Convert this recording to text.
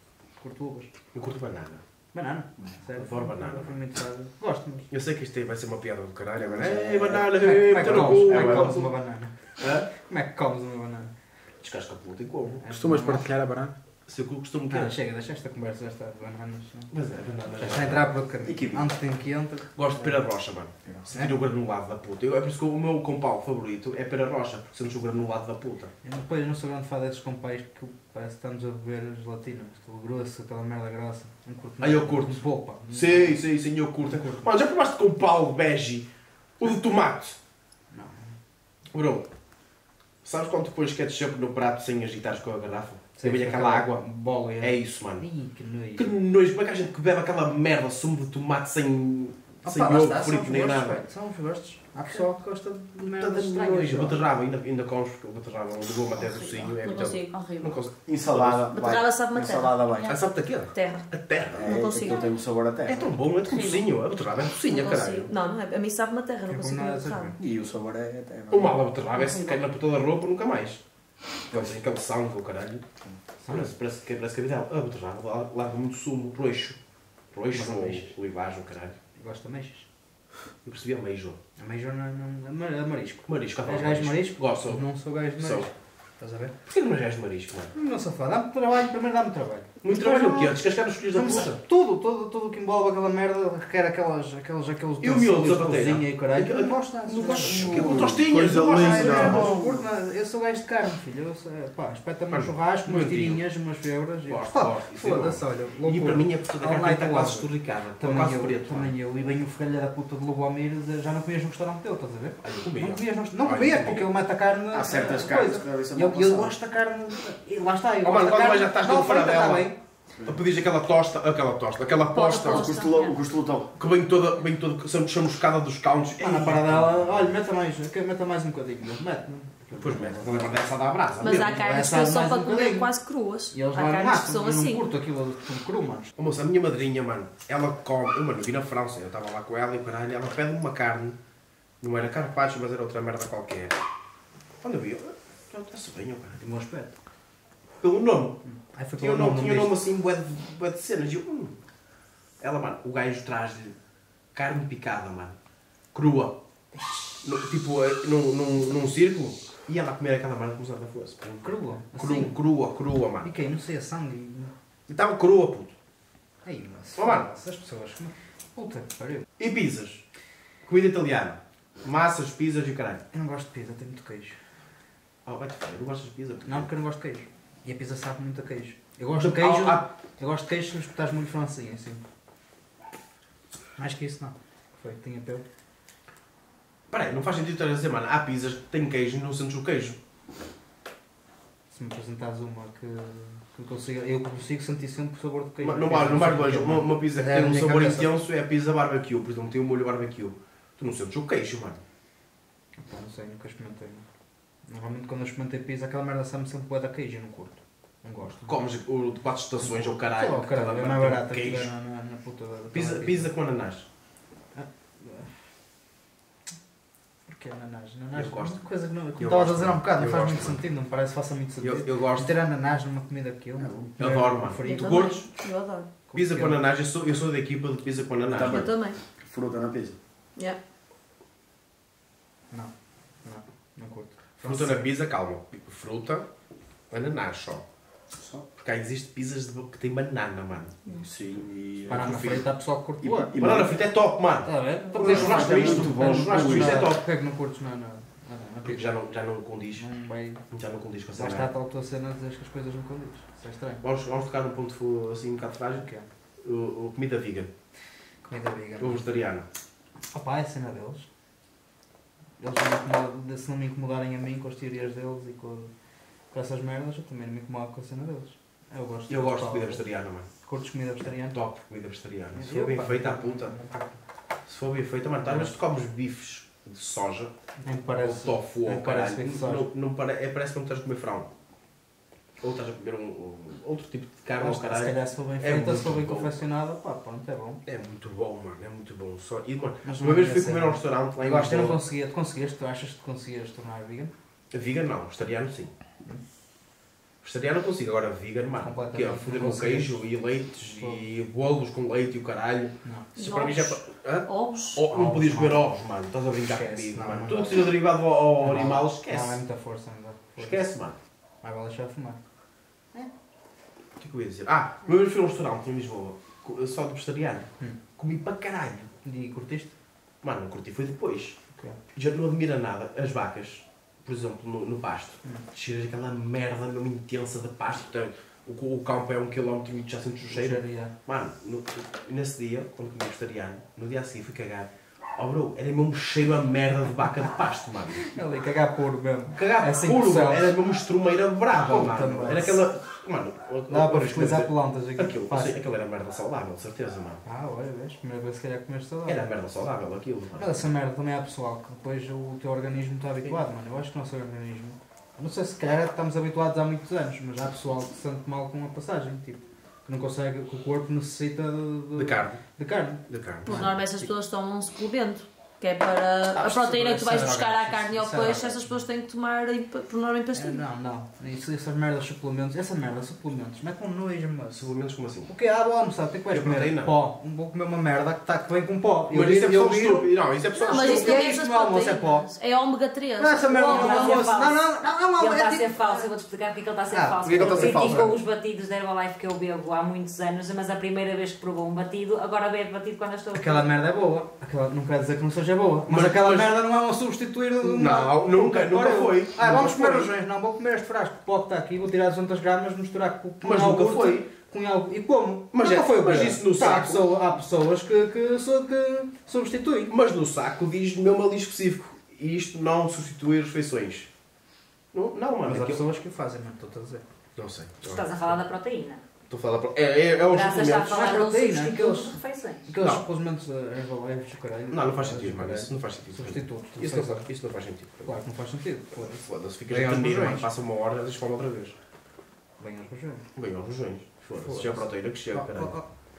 Curto uvas. Eu curto banana. Banana. Sério? Adoro banana. Fui muito fácil. Gosto, mas. Eu sei que isto vai ser uma piada do caralho agora. Ei, banana, Como ei, é que meteu no comes? cu. Como é que comes uma é, banana? Hã? Como é que comes uma banana? Descasca a puta e como. É Costumas banana. partilhar a banana? Se eu costumo Ah, ter. chega, deixa esta conversa, já está de bananas. não? é, Mas é, banana. Já está a entrar para o caminho. E kiwi? Antes tem que entrar. Gosto de pera rocha, mano. Sentir o granulado da puta. Eu, é por isso que o meu compal favorito é pera rocha, porque sentes o granulado da puta. Eu depois não sou grande fã desses compais que parece que estamos a beber a gelatina. Aquilo grosso, aquela merda grossa. Não curto Ah, eu curto. Poupa. Sim, sim, sim, eu curto. Mano, já provaste compal bege? O de tomate? Não. Bro, sabes quando tu pões ketchup no prato sem agitares com a garrafa? Sem Sim, vem aquela água? Bola e É isso, mano. Ih, que nojo. Que nojo, como é que há gente que bebe aquela merda, sumo de tomate sem, Opa, sem lá ovo está, são frito nem gostos, nada? pá, São os gostos. Há pessoal que gosta de merda Tanta estranha. nojo. Beterraba, ainda, ainda comes porque o beterraba levou-me até docinho. É Não muito... consigo. Não Horrível. consigo. Ensalada. Beterraba vai. É, sabe matar. Ensalada bem. Ah, sabe daquilo? Terra. A terra. Não consigo. Aquilo tem um sabor à terra. É tão bom, é tão docinho. A beterraba é docinha, não caralho. consigo. Não, não é. A mim sabe-me a terra, não Eu consigo como nada comer dessas beterraba. E o sabor é a terra. O mal da beterraba é se cai na puta da roupa nunca mais. Pois, aquele sangue, o caralho. Parece, parece, que- é, parece cabidela. A beterraba lá- larga muito sumo, proeixo. Proeixo Mas é um ou ameixas. olivagem, o caralho. Gosto de ameixas. Eu percebi ameijo. Ameijo não, não, é mar- é marisco. Marisco, há És mais gajo de marisco? Gosto. Não sou gajo de Sou. marisco. Estás a ver? Porquê que não és gajo de marisco, mano? Não sou fã. Dá-me trabalho, primeiro dá-me trabalho. Muito trabalho é o quê? Descascar os filhos da Vamos- puta? Tudo, tudo, tudo que envolve aquela merda requer aquelas, aqueles, aqueles E o miolo da utensílios de bateira? cozinha e caralho. Aquele- Não gosto nada. Não gosto. Que Ui, tostinhas, é coisa não Ah, gosto. linda. eu nada. não curto nada. Eu sou gajo de carne, filho. Eu sou, pá, espeta-me um Mano, churrasco, umas meu tio. tirinhas, umas febras. e- Gosto, Pá, gosto, isso é Foda-se, olha. E loucura. para mim a puta da All carne night está quase long. esturricada. Está Também quase eu, preto, é? mano. também eu. E bem o frelha da puta de Lobo Almeiras, já não comias no restaurante dele, estás a ver? Olha, Não comia. comias, no- não Olha, comias, comia. porque ele mata a carne. Há certas coisa. carnes que devem ser E eu, mal e eu passadas. gosto da carne. e Lá está, eu Oh, mano, gosto quando da carne. mais já estás não, tão fora frita, está dela. bem. Pedis aquela tosta, aquela tosta, aquela posta. Posta. O gostelo- O gostelotão. Que vem toda, vem toda chamuscada dos caunos. Ah, na paradela, olha, meta mais, que- meta mais um bocadinho. Eles metem. Pois mete, não lembra dessa da brasa. Mas mesmo. há carnes que assar é só mais para um comer bocadinho. quase cruas. E eles Há lá carnes que matam, são eu não assim. curto aquilo de pão cru, mano. Ô, moça, a minha madrinha, mano, ela come. Eu, mano, vi na França, eu estava lá com ela e o caralho, ela pede uma carne. Não era carpaccio, mas era outra merda qualquer. Quando eu vi, está-se bem, ó, caralho. Tem um aspecto. Pelo nome. Aí foi Tinha pelo um nome, nome, tinha um não nome assim, bué de, bué de cenas. E eu, hum. Ela, mano, o gajo traz-lhe carne picada, mano. Crua. No- tipo, eh, num, num, num círculo. E ela a comer aquela merda como se nada fosse. Cru, Crua, crua, assim. crua, crua, E mano. quem não sei a sangue. E estava crua, puto. Aí, mas. Ó, mano. Essas pessoas. como- Puta que pariu. E pizzas? Comida italiana. Massas, pizzas e o caralho. Eu não gosto de pizza, tem muito queijo. Oh, vai-te foder, não gostas de pizza? Não, porque eu não gosto de queijo. E a pizza sabe muito a queijo. Eu gosto de Há- queijo. há- Eu gosto de queijo se lhe espetares muito francinho, assim. Mais que isso, não. Foi, tinha pelo. Peraí, não faz sentido estar a dizer, mano, há pizzas que têm queijo e não sentes o queijo. Se me apresentares uma que, que eu consiga, eu consigo sentir sempre o sabor do queijo. Mas não vais, não vais longe. Uma, uma pizza que tem É, na um minha sabor cabeça. intenso é a pizza barbecue, por exemplo, tem um molho barbecue. Tu não sentes o queijo, mano. Pá, não sei, nunca experimentei. Normalmente quando eu experimentei pizza, aquela merda sabe sempre bué da queijo, eu não curto. Não gosto. Comes o de quatro estações ou Sei lá, caralho. o caralho, é aquela mais merda, barato aqui Queijo. na, na, na puta da... daquela Pizza, pizza com ananás. Porquê ananás? Ananás Eu gosto. coisa que não. Como Eu estavas a gosto, dizer há um bocado, não eu faz gosto, muito sentido, não me parece que faça muito Eu, sentido. eu gosto. Meter ananás numa comida que eu. Eu adoro, mano. Frito. Tu também. gordos? Eu adoro. Pizza com ananás, eu sou, eu sou da equipa de pizza com ananás. Tá bem. Eu também. Fruta na pizza. Yeah. Não, não, não curto. Fruta na pizza, calma. Fruta, ananás só. Só. Porque aí existe pizzas de- que tem banana, mano. Sim, e... Banana Confio. frita, a pessoa que curte. E- Ué, e- Banana frita é top, mano. Está a ver? Para fazer churrasco Muito isto, bom, para churrasco muito isto é Não, top. Porquê é que não curtes na, na, na, na Porque pizza? já não, já não condiz. Não vai. Já não condiz com Lá essa está a merda. tal tua cena de dizer que as coisas não condizem. Isso é estranho. Vamos, vamos tocar num ponto fu- assim um bocado O trágico. quê? O, o comida vegan. um Comida vegan. Ou vegetariana. Opa, é a cena deles. Eles não me incomodam, se não me incomodarem a mim com as teorias deles e com, com essas merdas, eu também não me incomodo com a cena deles. Eu gosto Eu gosto de Pá, comida vegetariana, mano. Curtes comida vegetariana? Top comida vegetariana. Se for Eu, bem pá. feita, à puta. Se for bem feita, mano. Às vezes tu comes bifes de soja Nem me ou parece. tofu não ou parece caralho. bem de Não, soja. não pare- é, parece que não estás a comer frango. Ou estás a comer um, um- outro tipo de carne Lá ou está, Se caralho. calhar se for bem É feita, se for muito bem bom. confeccionada, pá, pronto, é bom. É muito bom, mano. É muito bom. Só... E, mano, Mas uma vez é fui cena. comer a um restaurante lá em Eu acho que eu não Lisboa. conseguia, tu conseguiste, tu achas que te conseguias tornar vegan? Vegan não, vegetariano sim. Vegetariano eu consigo, agora vegan, mano. Completamente. Que é foder com Não consigo. queijo e leites e bolos com leite e o caralho. Não. Isso para mim já. é Hã? Ovos. Oh, não Ovos, podias comer mano. ovos, mano. Estás a brincar Esquece, comigo, não, mano. não Tudo dá. que seja derivado ao, ao Não, animal, Não, é esquece. muita força ainda. Esquece, mano. Vai vale deixar fumar. O que é que eu ia dizer? Ah, uma vez fui a um restaurante em Lisboa, co- só de vegetariano. Hum. Comi para caralho. E Um curtiste? Mano, não curti, foi depois. Ok. Já não admira nada as vacas, por exemplo, no, no pasto. Hum. Cheiras aquela merda mesmo intensa de pasto. Portanto, o, co- o campo é um quilómetro e já sentes o cheiro. Cheiro, Mano, no- nesse dia, quando comi vegetariano, no dia a seguir fui cagar. Oh bro, era mesmo cheiro a merda de vaca de pasto, mano. já. Ali, cagar puro mesmo. Cagar Essa puro, impressão. era mesmo estrumeira brava, Puta mano. merda. Era aquela. Mano, o- o- Dá o- para utilizar plantas aqui. Aquilo, Faz. sim, aquilo era merda saudável, de certeza, mano. Ah, olha, vês? Primeira vez se calhar comeste saudável. Era merda saudável aquilo, Mas mano. essa merda também há pessoal que depois o teu organismo está habituado, mano. Eu acho que o nosso organismo. Não sei se calhar estamos habituados há muitos anos, mas há pessoal que se sente mal com a passagem, tipo, que não consegue, que o corpo necessita de, de- De carne, de carne. de carne. Por norma, essas pessoas tomam um suplemento. Que é para Ah, a proteína que tu vais isso é buscar droga. à carne e ao Isso é droga. peixe, essas pessoas têm que tomar, em- por norma, em É, pastilha. não, não. Isso, essas merdas suplementos, essa merda suplementos, mete um nojo, moço. Suplementos como assim? O que é? Ah, vou almoçar, o que é que vais É comer? proteína. Pó. Um vou comer uma merda que está que vem com pó. Mas isso é eu pessoal vi- estúpido. Não, isso é pessoal Não, mas isso estúpido. não é é essas isto, meu almoço, é pó. proteínas. É ômega 3. Não, essa merda Não, não é não, almoço. é falso. Não, não, não, não, não. Ele está a é ser tipo- falso, eu vou-te explicar porque é que ele está a ser Ah, falso. porque é que ele está a ser Criticou falso, os batidos da Herbalife que eu bebo há muitos anos, mas a primeira vez que provou um batido, agora bebe batido quando eu estou Aquela merda é boa. Aquela, não quer dizer que não seja boa. Mas, Mas- aquela mas- merda não é um substituir de uma- Não, nunca, nunca Ora, eu- foi. Ah, Nunca vamos comer foi. os rojões. Não, vou comer este frasco de pó que está aqui, vou tirar 200 gramas, misturar com, com Mas nunca iogurte, foi. Com algo, e como? Mas nunca é- foi o mas quê? isso no Tá, Há saco. pessoas, há pessoas que, que, su- que substituem. Mas no saco diz mesmo ali específico. E isto não substitui as refeições. Não, não mano. Mas há aquilo- pessoas que o fazem, não estou a dizer. Não sei. Tu estás a falar da proteína. Estou a falar para. É, é, é os Graças está a suplementos. falar de um proteína, então. substituto aqueles- de refeições. Aqueles Não. suplementos eh, Herbalife, caralho. Não, não faz sentido, caralho, mano. Isso não faz sentido. Substituto. Isso não, faz- isso não faz sentido. é Claro que não faz sentido. Foda-se. Foda-se, ficas Bem a aos dormir, rojões. mano. Passa uma hora, deixa fome outra vez. Bem é aos rojões. Bem, aos rojões. Foda-se, Foda-se. já a proteína que chega, Oh, caralho. oh, oh.